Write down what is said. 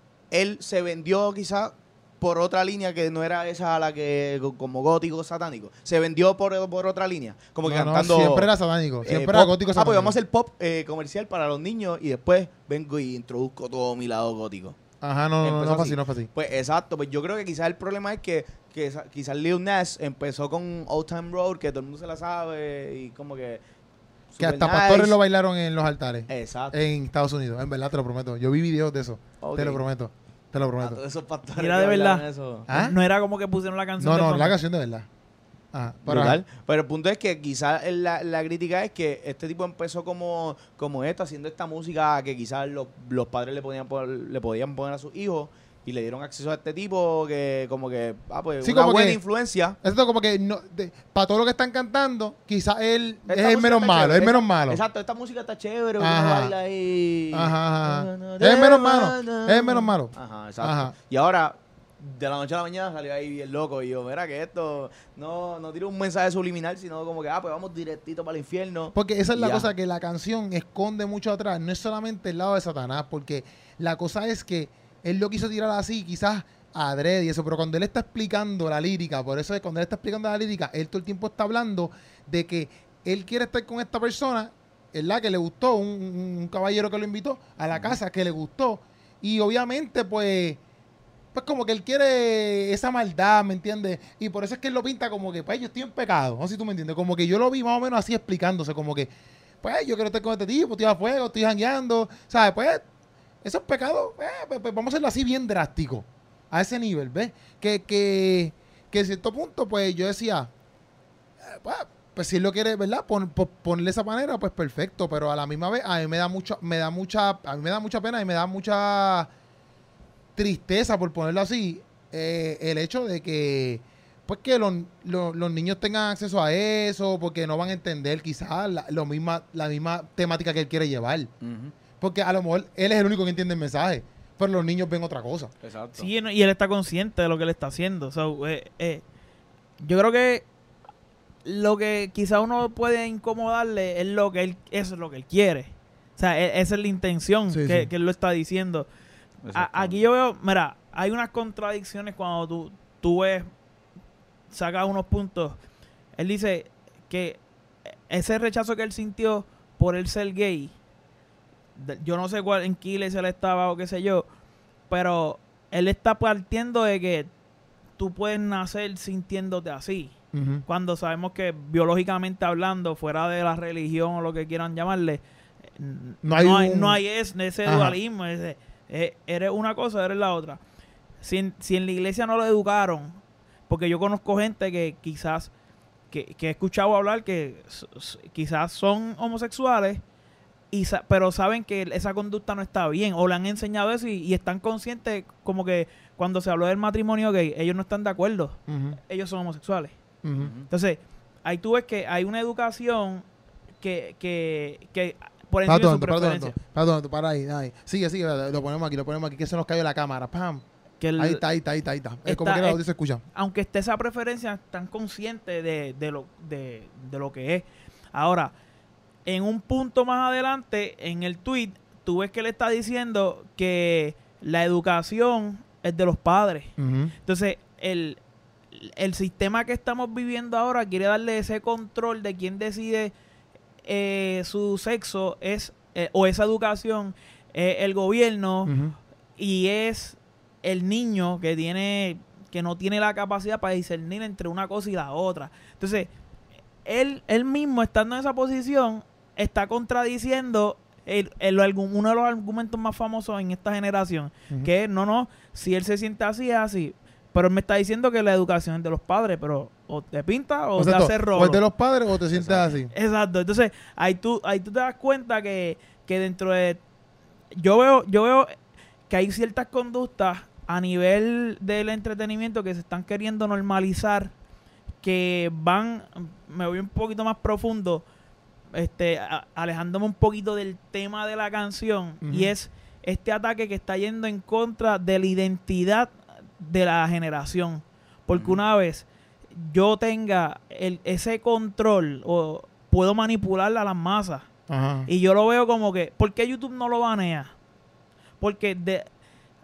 él se vendió quizá por otra línea que no era esa a la que como gótico satánico. Se vendió por, por otra línea, como que No, no, cantando siempre era satánico. Eh, Siempre era pop. gótico Ah, satánico. pues vamos a hacer pop eh, comercial para los niños y después vengo y introduzco todo mi lado gótico. Ajá, no, no, no, Empezó no fue así. no fue así. Pues exacto, pues yo creo que quizás el problema es que, que quizás Lil Nas empezó con Old Time Road, que todo el mundo se la sabe y como que... Que hasta nice. pastores lo bailaron en los altares. Exacto. En Estados Unidos. En verdad, te lo prometo. Yo vi videos de eso. Ok. Te lo prometo. Te lo A prometo. todos esos pastores Mira, que de verdad. eso. ¿Ah? No era como que pusieron la canción. No, de no, fondo. la canción de verdad. Ajá. Pero, el punto es que quizás la, la crítica es que este tipo empezó como, como esto, haciendo esta música que quizás los, los padres le podían, poner- le podían poner a sus hijos y le dieron acceso a este tipo que como que, ah, pues Sí, una como buena que- influencia. Esto como que no, para todo lo que están cantando, quizás él Esta es el menos malo, es menos malo. Exacto, esta música está chévere, Ajá. baila ahí. Ajá, ajá. Es menos malo, es menos malo. Ajá, exacto. Ajá. Y ahora, de la noche a la mañana salió ahí bien loco y yo, mira que esto no, no tira un mensaje subliminal, sino como que, ah, pues vamos directito para el infierno. Porque esa es la Ya. cosa que la canción esconde mucho atrás. No es solamente el lado de Satanás, porque la cosa es que él lo quiso tirar así, quizás adrede y eso, pero cuando él está explicando la lírica, por eso es cuando él está explicando la lírica, él todo el tiempo está hablando de que él quiere estar con esta persona, ¿verdad? Que le gustó, un, caballero que lo invitó a la casa, que le gustó. Y obviamente, pues, pues como que él quiere esa maldad, ¿me entiendes? Y por eso es que él lo pinta como que, pues yo estoy en pecado, no sé si tú me entiendes, como que yo lo vi más o menos así explicándose, como que, pues yo quiero estar con este tipo, estoy a fuego, estoy jangueando, ¿sabes? Pues esos pecados, eh, pues, pues, vamos a hacerlo así bien drástico, a ese nivel, ¿ves? Que, que, que cierto punto, pues yo decía, pues, pues si él lo quiere, ¿verdad? Pon, pon- ponerle esa manera, pues perfecto, pero a la misma vez a mí me da mucho, me da mucha, a mí me da mucha pena y me da mucha tristeza, por ponerlo así, eh, el hecho de que pues que los, niños tengan acceso a eso, porque no van a entender quizás la, lo misma, la misma temática que él quiere llevar. Porque a lo mejor él es el único que entiende el mensaje, pero los niños ven otra cosa. Exacto. Sí, y él está consciente de lo que él está haciendo. So, eh, eh, yo creo que lo que quizá uno puede incomodarle es lo que él, eso es lo que él quiere. O sea, e- esa es la intención Sí, que, sí. que él lo está diciendo. A- aquí yo veo, mira, hay unas contradicciones cuando tú, tú ves, sacas unos puntos. Él dice que ese rechazo que él sintió por él ser gay, yo no sé cuál, en qué iglesia él estaba o qué sé yo, pero él está partiendo de que tú puedes nacer sintiéndote así. Cuando sabemos que biológicamente hablando, fuera de la religión o lo que quieran llamarle, No hay no hay, un- no hay ese, dualismo. ese, eh, eres una cosa, eres la otra. Si en, si en la iglesia no lo educaron, porque yo conozco gente que quizás, que, que he escuchado hablar que quizás son homosexuales, y sa- pero saben que esa conducta no está bien, o le han enseñado eso y, y están conscientes como que cuando se habló del matrimonio gay, ellos no están de acuerdo, ellos son homosexuales. Entonces, ahí tú ves que hay una educación que, que, que por encima de su preferencia. tonto, para ahí, ahí. Sigue, sigue, lo ponemos aquí, lo ponemos aquí, que se nos cayó la cámara, pam. Que el- Ahí está, ahí está, ahí está, ahí está. Es como que audio se escucha. aunque esté esa preferencia, están conscientes de, de lo, de, de lo que es. Ahora, en un punto más adelante, en el tweet, tú ves que le está diciendo que la educación es de los padres. Entonces, el, el sistema que estamos viviendo ahora quiere darle ese control de quién decide eh, su sexo es eh, o esa educación es el gobierno y es el niño que tiene que no tiene la capacidad para discernir entre una cosa y la otra. Entonces, él, él mismo estando en esa posición está contradiciendo el, el uno de los argumentos más famosos en esta generación, que no, no, si él se siente así, es así. Pero él me está diciendo que la educación es de los padres, pero o te pinta o, O te hace tú, rolo. o es de los padres o te sientes así. Exacto. Entonces, ahí tú, ahí tú te das cuenta que, que dentro de. Yo veo, yo veo que hay ciertas conductas a nivel del entretenimiento que se están queriendo normalizar, que van, me voy un poquito más profundo, este, a- alejándome un poquito del tema de la canción, y es este ataque que está yendo en contra de la identidad de la generación. Porque una vez yo tenga el, ese control o puedo manipular a las masas. Y yo lo veo como que, ¿por qué YouTube no lo banea? Porque de,